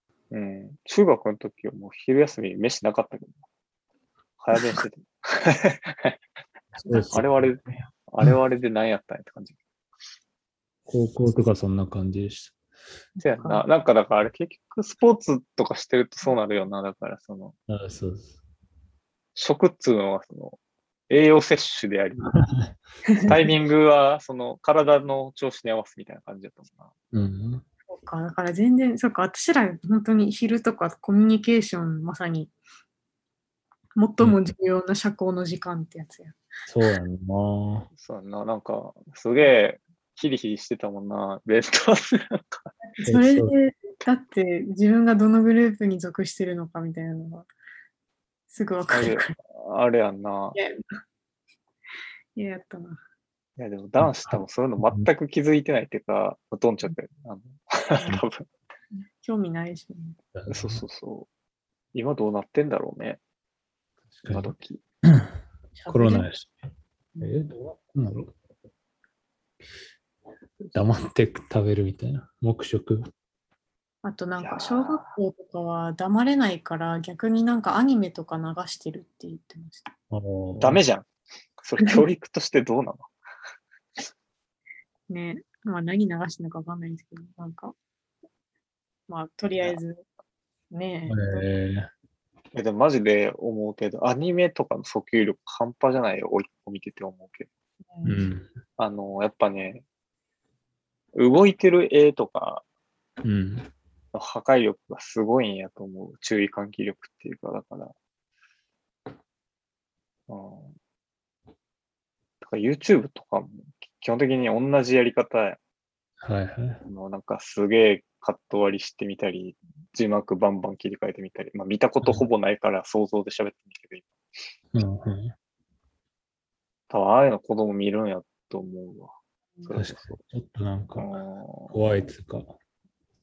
うん。中学の時はもう昼休み飯なかったけど。早弁してて。そうですあれはあれ、あれはあれで何やったんやって感じ。高校とかそんな感じでしせやな。なんかだからあれ結局スポーツとかしてるとそうなるよな。だからその、た。ああ、そうです。食っつうのはその、栄養摂取であり、 タイミングはその体の調子に合わすみたいな感じだったもんな。 うん。そうか、だから全然、そうか、私ら本当に昼とかコミュニケーション、まさに、最も重要な社交の時間ってやつや。そうやん な。そうやんな、なんか、すげえ、ヒリヒリしてたもんな、弁当。 なんかうんそれで、だって自分がどのグループに属してるのかみたいなのが、すぐわかるから。あれやんな。いや、やったな。いや、でも男子多分そういうの全く気づいてないっていうか、ほとんどちゃってあの、多分。興味ないし、ね。そうそうそう。今どうなってんだろうね、確今かに時。 コロナ喋やし。え、どうなの黙って食べるみたいな。黙食。あとなんいやかー小学校とかは黙れないから逆になんかアニメとか流してるって言ってました。あのダメじゃん。それ教育としてどうなのね。まあ何流してるのかわかんないですけど、なんか。まあとりあえず、ねえ。えーいやでもマジで思うけど、アニメとかの訴求力半端じゃないよ、甥っ子見てて思うけど。ううんん。あの、やっぱね、動いてる絵とかうん。の破壊力がすごいんやと思う。注意喚起力っていうか、だから。うん。だから YouTube とかも基本的に同じやり方や。はいはい。あのなんかすげえカット割りしてみたり、字幕バンバン切り替えてみたり、まあ見たことほぼないから想像で喋ってみるけど、うんうん、多分ああいうの子供見るんやと思うわ。それこそちょっとなんかうん怖いっつうか。